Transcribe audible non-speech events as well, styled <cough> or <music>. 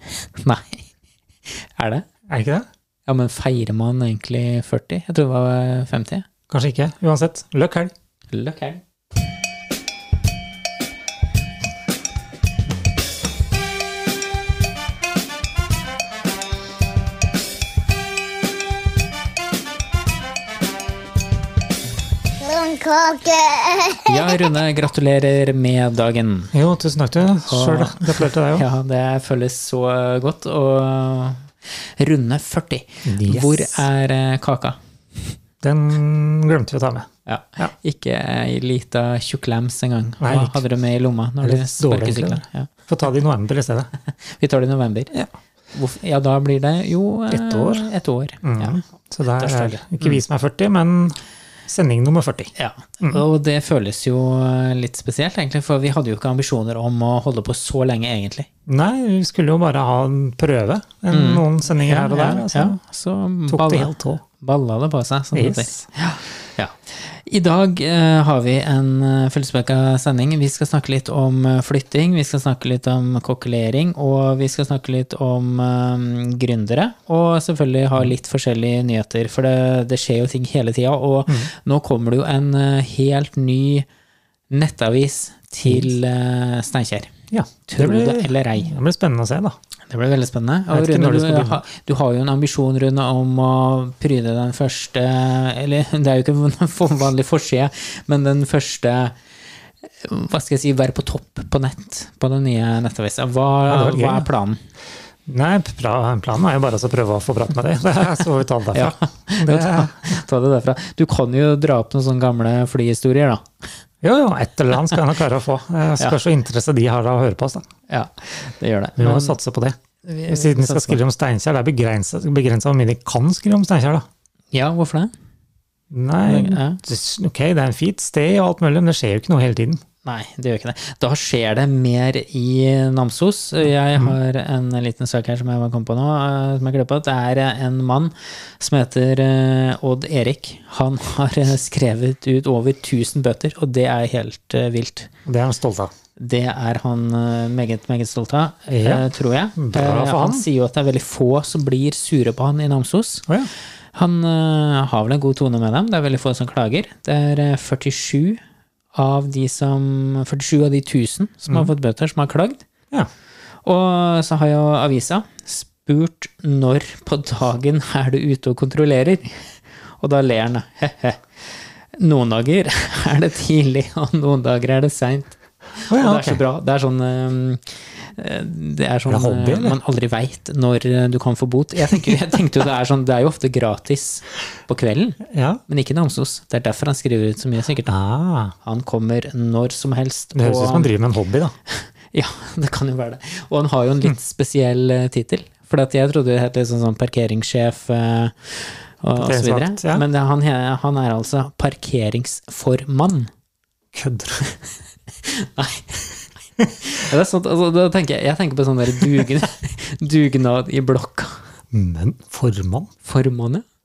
<laughs> Nei. Er det? Er det ikke det? Ja, men feirer man egentlig 40? Jeg tror det var 50. Kanskje ikke. Uansett, løkk helg. Løkkeren. Blomkake! Ja, Rune, gratulerer med dagen. Jo, tusen takk, du. Sjøl gratulerer til deg òg. Ja, det føles så godt. Og runde 40. Yes. Hvor er eh, kaka? Den glemte vi å ta med. Ja. Ja. Ikke ei lita tjukklems engang. Nei, Hva ikke. hadde du med i lomma når Det er du litt dårlig, egentlig, sparkesykla? Ja. Få ta det i november i stedet. Vi tar det i november. Ja. Hvorf- ja, da blir det jo eh, Ett år. Et år. Mm. Ja. Så det Ettårsdag. er ikke Mm. vi som er 40, men sending nummer 40. Ja, og det føles jo eh, litt spesielt, egentlig, for vi hadde jo ikke ambisjoner om å holde på så lenge, egentlig. Nei, vi skulle jo bare ha en prøve. En, Noen sendinger her og der. altså. og Mm. ja, så så Tok det balla, helt av. balla det på seg. Sånn Yes. yes. ja. I dag eh, har vi en uh, fullspekka sending. Vi skal snakke litt om eh, flytting, vi skal snakke litt om kokkelering, og vi skal snakke litt om eh, gründere. Og selvfølgelig ha litt forskjellige nyheter, for det, det skjer jo ting hele tida. Og Mm. nå kommer det jo en eh, helt ny nettavis til uh, Steinkjer. Ja, det Tror du det blir, eller ei. det blir spennende å se, da. Det blir veldig spennende. Jeg Og vet ikke Rune, når det du, skal begynne. ha, du har jo en ambisjon, Rune, om å pryde den første Eller <laughs> det er jo ikke en for- vanlig forside, men den første Hva skal jeg si, være på topp på nett på den nye nettavisa. Hva, Ja, det var gøy, hva ja. er planen? Nei, pra- planen er jo bare altså å prøve å få prat med deg. <laughs> Det er så vi tar det Ja. derfra. <laughs> Det- Ta det derfra. Du kan jo dra opp noen sånne gamle flyhistorier, da. Jo, jo, et eller annet skal jeg nok klare å få. Eh, Jeg <laughs> skal se interesse de har av å høre på oss. da. Ja, det gjør det. Vi må Men- jo satse på det. Siden vi skal satser på skrive om Steinkjer, det er begrenset begrenset hvor mye de kan skrive om Steinkjer, da. Ja, hvorfor det? Nei, Ja. det- ok, det er en fint sted og alt mulig, men det skjer jo ikke noe hele tiden. Nei, det gjør ikke det. Da skjer det mer i Namsos. Jeg Mm. har en liten sak her som jeg kom på nå, eh, som jeg gleder på. Det er eh, en mann som heter eh, Odd Erik. Han <laughs> har eh, skrevet ut over 1000 bøter, og det er helt eh, vilt. Og Det er jeg stolt av. Det er han eh, meget, meget stolt av, eh, Ja. tror jeg. Bra Eh, for han. Han sier jo at det er veldig få som blir sure på han i Namsos. Å ja. Han eh, har vel en god tone med dem. Det er veldig få som klager. Det er eh, 47 av de som 47 av de 1000 som har fått bøter, som har klagd. ja. Og så har jo avisa spurt når på dagen er du ute og kontrollerer? Og da ler han. <laughs> «Hehe. Noen dager er det tidlig, og noen dager er det seint. Å ja, Og det er ok. så bra. Det er sånn eh, det er sånn Er det hobby, eh, eller? man aldri veit når eh, du kan få bot. Jeg, tenker, jeg tenkte jo det er sånn, det er jo ofte gratis på kvelden, Ja. men ikke i Namsos. Det er derfor han skriver ut så mye, sikkert. Ah, Han kommer når som helst. det høres ut som han på- driver med en hobby, da. Ja, <laughs> det kan jo være det. Og han har jo en litt Hmm. spesiell eh, tittel. For at jeg trodde det het litt sånn, sånn parkeringssjef eh, og, og så videre. Parkeringsvakt, ja. Men det, han, he- han er altså parkeringsformann. Kødder du? Ja, det er sant, altså, da tenker jeg, jeg tenker på sånn der dugnad, <laughs> dugnad i blokka. Men formann? Formann, ja.